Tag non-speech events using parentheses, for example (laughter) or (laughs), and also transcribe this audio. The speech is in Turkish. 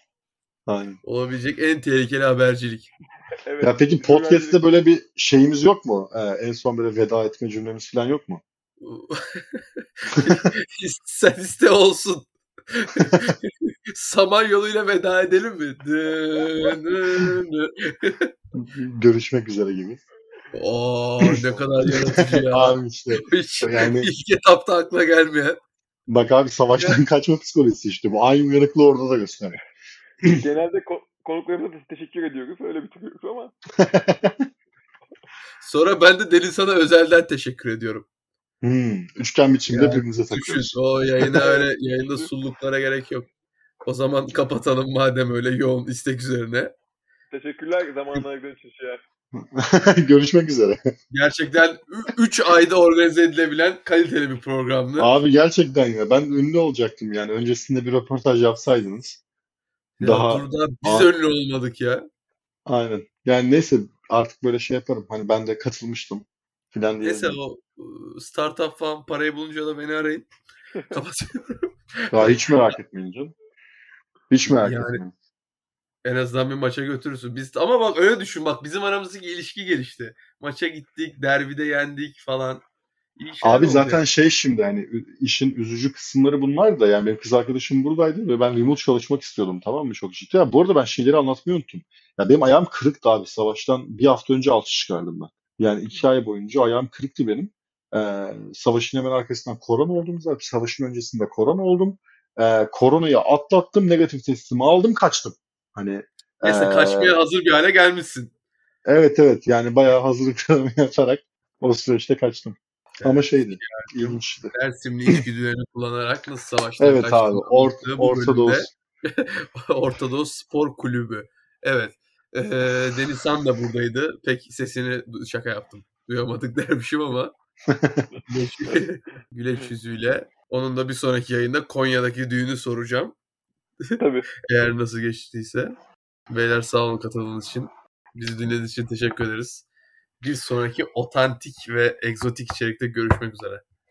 Aynen. Olabilecek en tehlikeli habercilik. Evet. Ya peki podcast'te böyle bir şeyimiz yok mu? Ee, en son böyle veda etme cümlemiz falan yok mu? (laughs) Sen iste olsun. Samanyolu'yla veda edelim mi? Görüşmek üzere gibi. Oo ne kadar yaratıcı ya. (laughs) Abi işte Hiç yani ilk etapta akla gelmeyen. bak abi savaştan kaçma psikolojisi işte bu. Aynı uyanıklığı orada da gösteriyor. (laughs) Genelde ko- konuklarımıza da teşekkür ediyoruz. Öyle bitiriyoruz ama. (laughs) Sonra ben de Deniz sana özelden teşekkür ediyorum. Hmm, üçgen biçimde Yani birbirinize Düşün takıyoruz. o yayına öyle yayında sulluklara gerek yok. O zaman kapatalım madem öyle yoğun istek üzerine. Teşekkürler zamanına ayırdığın için. (laughs) Görüşmek üzere. Gerçekten 3 ayda organize edilebilen kaliteli bir programdı. Abi gerçekten ya ben ünlü olacaktım yani. Öncesinde bir röportaj yapsaydınız. Ya daha- burada biz Aa. ünlü olmadık ya. Aynen. Yani neyse artık böyle şey yaparım. Hani ben de katılmıştım filan diye. Neyse o ıı, startup falan parayı bulunca da beni arayın. (laughs) Kapatıyorum. Daha hiç merak etmeyin canım. Hiç merak Yani- etmeyin. En azından bir maça götürürsün. Biz ama bak öyle düşün bak bizim aramızdaki ilişki gelişti. Maça gittik, derbide yendik falan. Abi oldu zaten şey şimdi hani işin üzücü kısımları bunlar da yani benim kız arkadaşım buradaydı ve ben remote çalışmak istiyordum tamam mı çok ciddi. Ya bu arada ben şeyleri anlatmayı unuttum. Ya benim ayağım kırıktı abi savaştan bir hafta önce alçı çıkardım ben. Yani iki ay boyunca ayağım kırıktı benim. Ee, savaşın hemen arkasından korona oldum zaten. Savaşın öncesinde korona oldum. Ee, koronayı atlattım negatif testimi aldım kaçtım. Hani Neyse ee, kaçmaya hazır bir hale gelmişsin. Evet evet yani bayağı hazırlıklarımı (laughs) yaparak o süreçte kaçtım. Ama şeydi ilginçti. Dersimli içgüdülerini kullanarak nasıl savaştan Evet kaçtığını abi Or Orta Doğu (laughs) Orta Doğu Spor Kulübü. Evet. Ee, Denizhan da buradaydı. Pek sesini şaka yaptım. Duyamadık (laughs) dermişim ama güleç yüzüyle. Onun da bir sonraki yayında Konya'daki düğünü soracağım. (laughs) Tabii. Eğer nasıl geçtiyse. Beyler sağ olun katıldığınız için. Bizi dinlediğiniz için teşekkür ederiz. bir sonraki otantik ve egzotik içerikte görüşmek üzere.